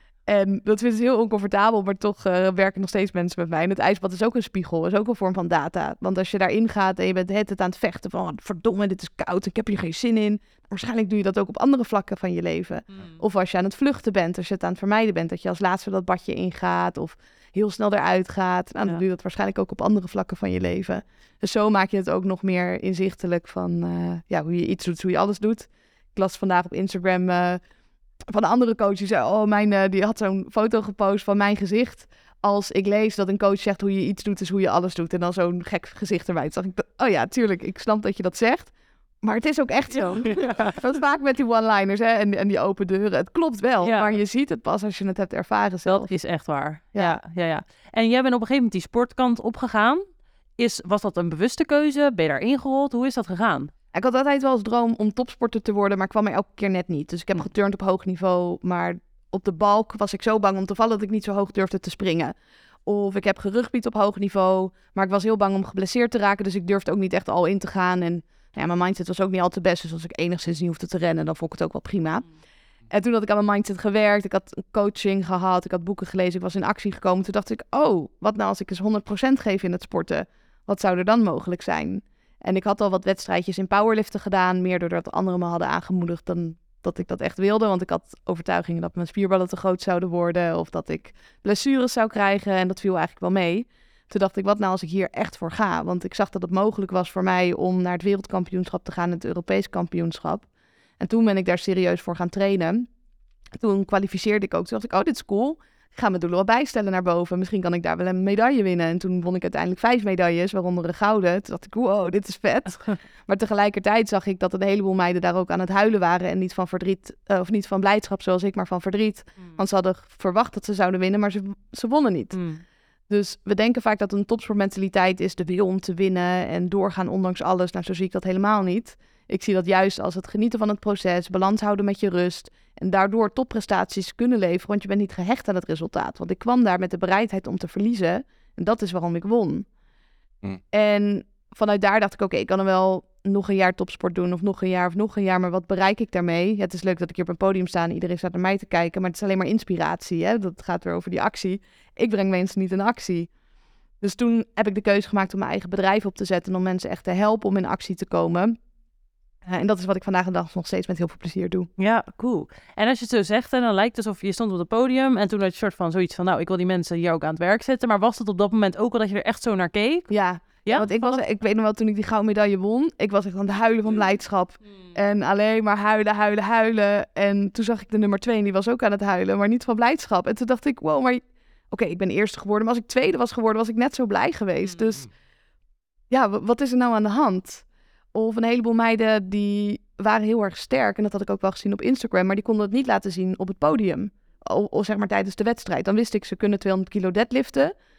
En dat vinden ze heel oncomfortabel, maar toch eh, werken nog steeds mensen met mij. En het ijsbad is ook een spiegel, is ook een vorm van data. Want als je daarin gaat en je bent het aan het vechten van... "Oh, verdomme, dit is koud, ik heb hier geen zin in. Waarschijnlijk doe je dat ook op andere vlakken van je leven. Of als je aan het vluchten bent, als je het aan het vermijden bent... dat je als laatste dat badje ingaat of heel snel eruit gaat. Nou, dan Ja. doe je dat waarschijnlijk ook op andere vlakken van je leven. Dus zo maak je het ook nog meer inzichtelijk van eh, ja, hoe je iets doet, hoe je alles doet. Ik las vandaag op Instagram eh, van een andere coach die zei... oh, mijn, eh, die had zo'n foto gepost van mijn gezicht... als ik lees dat een coach zegt hoe je iets doet, is hoe je alles doet. En dan zo'n gek gezicht erbij. Toen dacht ik, oh ja, tuurlijk, ik snap dat je dat zegt... Maar het is ook echt zo. Dat vaak met die one-liners hè, en, en die open deuren. Het klopt wel, Ja. maar je ziet het pas als je het hebt ervaren zelf. Dat is echt waar. Ja. Ja. Ja, ja, En jij bent op een gegeven moment die sportkant opgegaan. Is, was dat een bewuste keuze? Ben je daar ingerold? Hoe is dat gegaan? Ik had altijd wel als droom om topsporter te worden, maar kwam er elke keer net niet. Dus ik heb geturnd op hoog niveau, maar op de balk was ik zo bang om te vallen dat ik niet zo hoog durfde te springen. Of ik heb gerugbied op hoog niveau, maar ik was heel bang om geblesseerd te raken. Dus ik durfde ook niet echt al in te gaan. En ja, mijn mindset was ook niet al te best. Dus als ik enigszins niet hoefde te rennen, dan vond ik het ook wel prima. En toen had ik aan mijn mindset gewerkt. Ik had coaching gehad. Ik had boeken gelezen. Ik was in actie gekomen. Toen dacht ik, oh, wat nou als ik eens 100% geef in het sporten? Wat zou er dan mogelijk zijn? En ik had al wat wedstrijdjes in powerliften gedaan. Meer doordat anderen me hadden aangemoedigd dan dat ik dat echt wilde. Want ik had overtuigingen dat mijn spierballen te groot zouden worden. Of dat ik blessures zou krijgen. En dat viel eigenlijk wel mee. Toen dacht ik, wat nou als ik hier echt voor ga? Want ik zag dat het mogelijk was voor mij om naar het wereldkampioenschap te gaan. Het Europees kampioenschap. En toen ben ik daar serieus voor gaan trainen. Toen kwalificeerde ik ook. Toen dacht ik, oh, dit is cool. Ga mijn doelen wel bijstellen naar boven. Misschien kan ik daar wel een medaille winnen. En toen won ik uiteindelijk vijf medailles, waaronder een gouden. Toen dacht ik, wow, dit is vet. maar tegelijkertijd zag ik dat een heleboel meiden daar ook aan het huilen waren. En niet van verdriet, uh, of niet van blijdschap zoals ik, maar van verdriet. Mm. Want ze hadden verwacht dat ze zouden winnen, maar ze, ze wonnen niet. Mm. Dus we denken vaak dat een topsportmentaliteit is de wil om te winnen en doorgaan ondanks alles. Nou, zo zie ik dat helemaal niet. Ik zie dat juist als het genieten van het proces, balans houden met je rust en daardoor topprestaties kunnen leveren, want je bent niet gehecht aan het resultaat. Want ik kwam daar met de bereidheid om te verliezen en dat is waarom ik won. Hm. En vanuit daar dacht ik, oké, ik kan er wel nog een jaar topsport doen of nog een jaar of nog een jaar, maar wat bereik ik daarmee? het is leuk dat ik hier op een podium sta en iedereen staat naar mij te kijken, maar het is alleen maar inspiratie. Hè? Dat gaat weer over die actie. Ik breng mensen niet in actie. Dus toen heb ik de keuze gemaakt om mijn eigen bedrijf op te zetten en om mensen echt te helpen om in actie te komen. Uh, en dat is wat ik vandaag de dag nog steeds met heel veel plezier doe. Ja, cool. En als je het zo zegt, dan lijkt het alsof je stond op het podium en toen had je soort van zoiets van, nou, ik wil die mensen hier ook aan het werk zetten. Maar was het op dat moment ook al dat je er echt zo naar keek? Ja, ja, want ik, was, ik weet nog wel, toen ik die gouden medaille won, ik was echt aan het huilen van blijdschap. Hmm. En alleen maar huilen, huilen, huilen. En toen zag ik de nummer twee en die was ook aan het huilen, maar niet van blijdschap. En toen dacht ik, wow, maar oké, ik ben eerste geworden. Maar als ik tweede was geworden, was ik net zo blij geweest. Dus hmm. ja, wat is er nou aan de hand? Of een heleboel meiden die waren heel erg sterk. En dat had ik ook wel gezien op Instagram. Maar die konden het niet laten zien op het podium. Of, zeg maar tijdens de wedstrijd. Dan wist ik, ze kunnen 200 kilo deadliften.